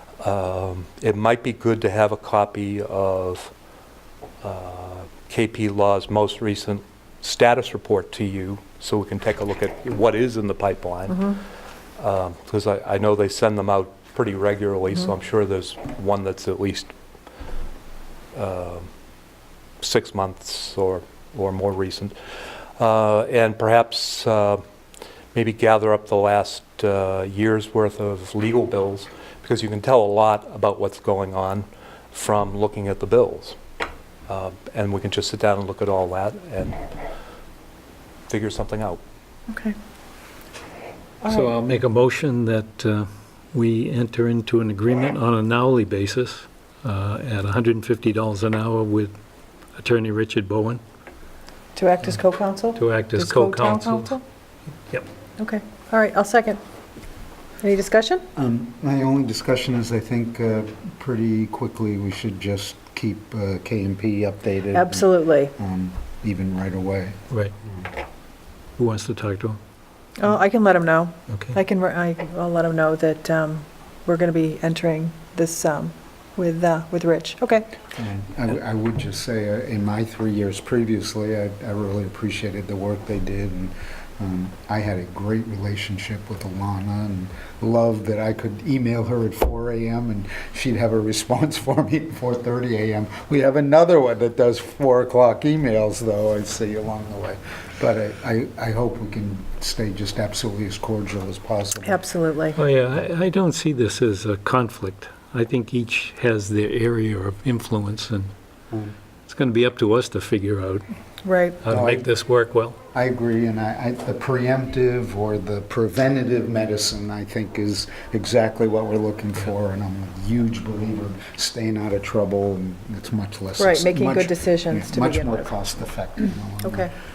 Um, It might be good to have a copy of uh, KP Law's most recent status report to you, so we can take a look at what is in the pipeline. Mm-hmm. Because Um, I I know they send them out pretty regularly, so I'm sure there's one that's at least um, six months or or more recent. Uh, And perhaps uh, maybe gather up the last uh, year's worth of legal bills, because you can tell a lot about what's going on from looking at the bills. Uh, And we can just sit down and look at all that and figure something out. Okay. Uh-huh. So I'll make a motion that uh, we enter into an agreement on an hourly basis uh, at $150 an hour with Attorney Richard Bowen To act as co-counsel? to act as As co-town co-counsel. council? Yep. Okay, all right, I'll second. Any discussion? Mm-hmm. Um, My only discussion is, I think, uh, pretty quickly, we should just keep uh, K and P updated. Absolutely. um, Even right away. Right. Who wants to talk to him? Oh, I can let them know. I Okay. can, I- I'll let them know that um, we're going to be entering this um, with, uh, with Rich. Okay. And I w- I would just say, uh, in my three years previously, I I really appreciated the work they did, and um, I had a great relationship with Alana, and loved that I could email her at 4 AM, and she'd have a response for me at 4:30 AM. We have another one that does 4 o'clock emails, though, I see along the way. But I- I I hope we can stay just absolutely as cordial as possible. Absolutely. Oh, yeah, I- I don't see this as a conflict. I think each has their area of influence, and Mm. it's going to be up to us to figure out Right. how to No, I- make this work well. I agree, and I, I, the preemptive or the preventative medicine, I think, is exactly what we're looking for, and I'm a huge believer in staying out of trouble, and it's much less. Right, making much- good decisions to yeah, begin Much more with. Mm-hmm. cost-effective. in the long run. Okay.